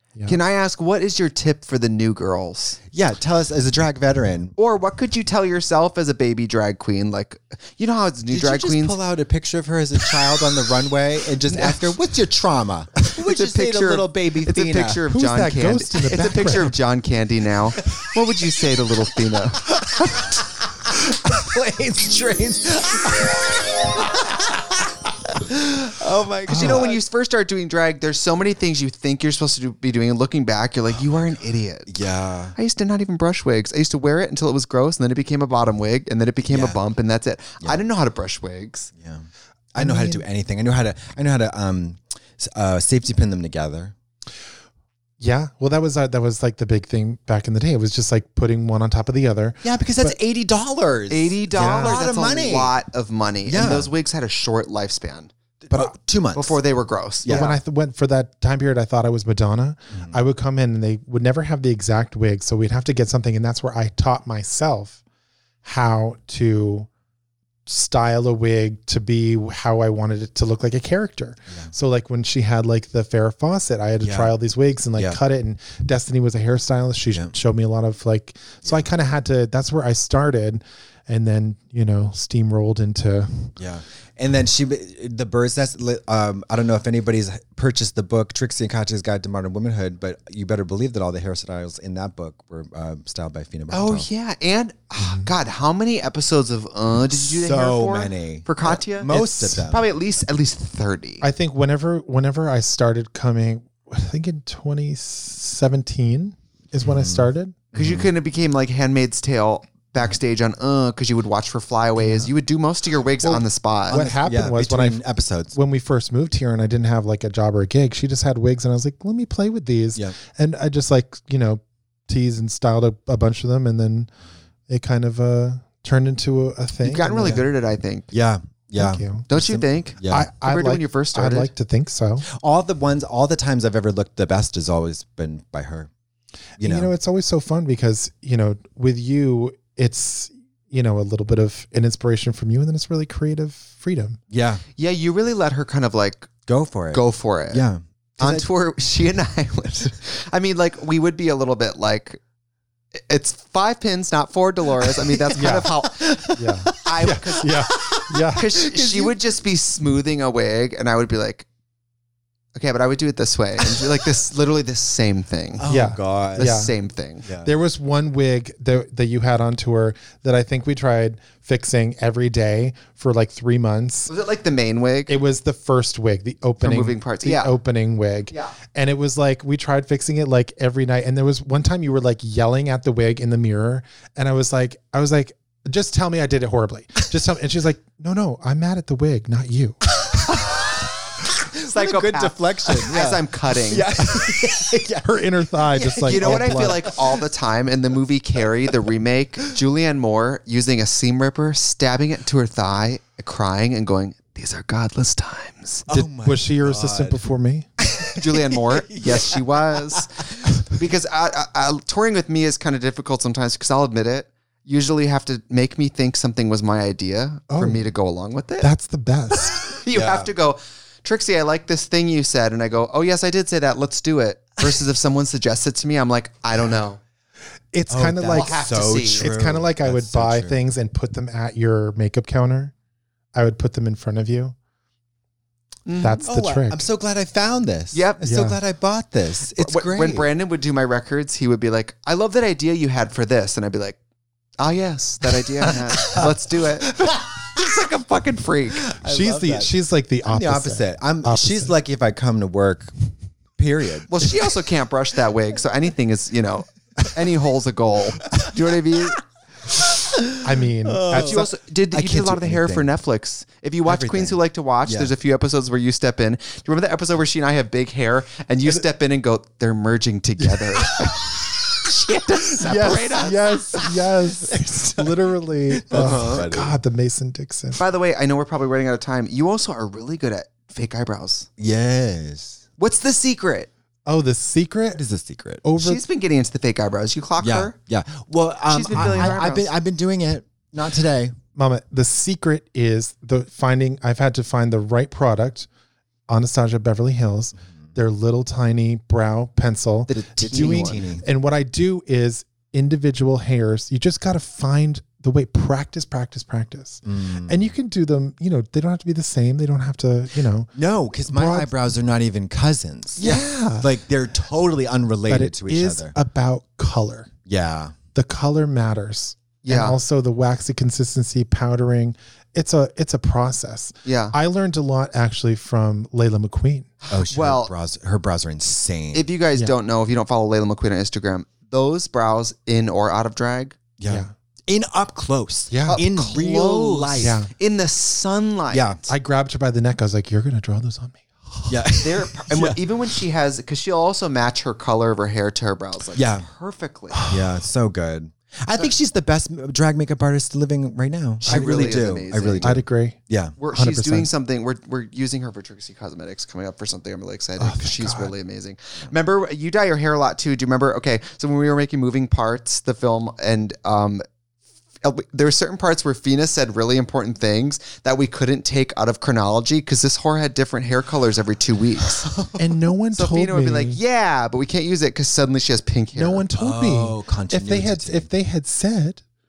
Can I ask, what is your tip for the new girls? Yeah, tell us as a drag veteran. Or what could you tell yourself as a baby drag queen? Like, you know how it's Did new you drag just queens? pull out a picture of her as a child on the runway and just ask her, "What's your trauma?" What It's a you say to picture of- little baby It's a Fina? picture of Who's John that Candy. ghost in the it's a picture of background? John Candy now. What would you say to little Fina? planes, trains. Oh my! Because you know when you first start doing drag, there's so many things you think you're supposed to do, be doing, and looking back, you're like, you are an idiot. Yeah. I used to not even brush wigs. I used to wear it until it was gross, and then it became a bottom wig, and then it became a bump, and that's it. I didn't know how to brush wigs. Yeah. I know how to do anything. I know how to. I know how to um, s- uh, safety pin them together. Yeah, well, that was uh, that was like the big thing back in the day. It was just like putting one on top of the other. Yeah, because that's eighty dollars. Eighty dollars. Yeah. A lot of That's money. A lot of money. Yeah. And those wigs had a short lifespan but two months before they were gross. But when I th- went for that time period, I thought I was Madonna. Mm-hmm. I would come in and they would never have the exact wig, so we'd have to get something, and that's where I taught myself how to style a wig to be how I wanted it to look like a character. So like when she had like the Farrah Fawcett, I had to Yeah. try all these wigs and like Yeah. cut it. And Destiny was a hairstylist; she Yeah. showed me a lot of like. So I kind of had to. That's where I started, and then you know steamrolled into Yeah. And then she, the bird's nest. li- Um, I don't know if anybody's purchased the book Trixie and Katya's Guide to Modern Womanhood, but you better believe that all the hairstyles in that book were uh, styled by Fina. Oh Bartel. yeah, and ah, God, how many episodes of uh did you do the hair Mm-hmm. So for? many. for Katya? most It's of them. probably at least at least thirty. I think whenever whenever I started coming, I think in 2017 is Hmm. when I started. Because Mm-hmm. you kind of became like Handmaid's Tale backstage on uh because you would watch for flyaways. You would do most of your wigs on the spot. What happened Yeah, was when I between episodes. when we first moved here and I didn't have like a job or a gig, she just had wigs and I was like, let me play with these. Yeah. And I just like, you know, teased and styled a, a bunch of them and then it kind of uh turned into a, a thing. You've gotten And really then- good at it, I think. Yeah, yeah, Thank you. Don't you think? yeah. I, I Compared like, to when you first started. I'd like to think so. all the ones, all the times I've ever looked the best has always been by her. You And, know, you know, it's always so fun because, you know, with you, it's, you know, a little bit of an inspiration from you and then it's really creative freedom. yeah, Yeah, you really let her kind of like go for it. go for it. yeah, on tour, she and I would. I mean, like we would be a little bit like, it's five pins, not four, Dolores. I mean, that's kind Yeah. of how Yeah. I because yeah. Yeah. she would just be smoothing a wig, and I would be like, okay, but I would do it this way, and she'd be like this, literally the same thing, Oh Yeah. God, the yeah. same thing. yeah. There was one wig that, that you had on tour that I think we tried fixing every day for like three months. Was it like the main wig? It was the first wig, the opening moving parts, the yeah. opening wig. Yeah. And it was like we tried fixing it like every night. And there was one time you were like yelling at the wig in the mirror. And I was like, I was like, just tell me I did it horribly. Just tell me. And she's like, No, no, I'm mad at the wig, not you. It's like a good deflection, as I'm cutting. Her inner thigh just like you know all what I blood. feel like all the time in the movie Carrie, the remake, Julianne Moore using a seam ripper, stabbing it to her thigh, crying and going, "These are godless times." Did- was she your assistant before me? Julianne Moore, yes, she was, because I, I, I, touring with me is kind of difficult sometimes. Because I'll admit it, usually have to make me think something was my idea for Oh. me to go along with it. That's the best. you have to go, Trixie, I like this thing you said, and I go, "Oh yes, I did say that. Let's do it." Versus if someone suggests it to me, I'm like, "I don't know." It's kind of like have to so see. Oh, true. It's kind of like I That's would so buy true. things and put them at your makeup counter. I would put them in front of you. That's the Oh, I- trick. Mm-hmm. I'm so glad I found this. Yep. I'm so Yeah. glad I bought this. It's Wh- great. When Brandon would do my records, he would be like, "I love that idea you had for this," and I'd be like, "Ah, yes, that idea. I had. Let's do it." He's like a fucking freak. she's love the that. she's like the I'm the opposite. opposite. I'm. She's Opposite. lucky if I come to work. Period. Well, she also can't brush that wig, so anything is, you know, any hole's a goal. Do you know what I mean? I mean, Oh. at But some- you also did I you did a can't lot do of the hair for anything. Netflix. If you watch Queens Who Like to Watch, there's a few episodes where you step in. Do you remember the episode where she and I have big hair and you step in and go, "They're merging together." she had to separate yes, us. yes, yes, literally. Oh, funny. God, the Mason Dixon. By the way, I know we're probably running out of time. You also are really good at fake eyebrows. Yes. What's the secret? Oh, the secret It is a secret. over. She's been getting into the fake eyebrows. You clock yeah. her? Yeah. Well, um, She's been I, filling her I, I've been eyebrows. I've been doing it. Not today. Mama, the secret is the finding. I've had to find the right product. Anastasia Beverly Hills, Mm-hmm. their little tiny brow pencil. The teeny doing, one. and what I do is individual hairs. You just got to find the way. Practice, practice, practice, and you can do them. You know, they don't have to be the same. They don't have to. You know, No, because my Broad- eyebrows are not even cousins. Yeah. Like they're totally but unrelated it to each is other. about color. yeah. The color matters. Yeah. And also the waxy consistency, powdering, it's a it's a process. Yeah. I learned a lot actually from Layla McQueen. Oh, she, Well- her brows, her brows are insane. If you guys don't know, if you don't follow Layla McQueen on Instagram, those brows in or out of drag, yeah. in up close, Yeah. Up in real close. life, Yeah. in the sunlight. yeah, I grabbed her by the neck. I was like, "You're gonna draw those on me." yeah. They're, and when- even when she has, because she'll also match her color of her hair to her brows, like Yeah. perfectly. Yeah, so good. I think she's the best m- drag makeup artist living right now. I really, really is do. I amazing. really do. I'd agree. yeah. We're, she's 100%. doing something. We're, we're using her for Trixie Cosmetics coming up for something. I'm really excited. Oh, 'cause she's really amazing. Remember, you dye your hair a lot too. Do you remember? Okay, so when we were making Moving Parts, the film, and um, uh, we- there were certain parts where Fina said really important things that we couldn't take out of chronology because this whore had different hair colors every two weeks. And no one so told Fina would me. be like, "Yeah, but we can't use it because suddenly she has pink hair." No one told Oh, me. If they had continuity. if they had said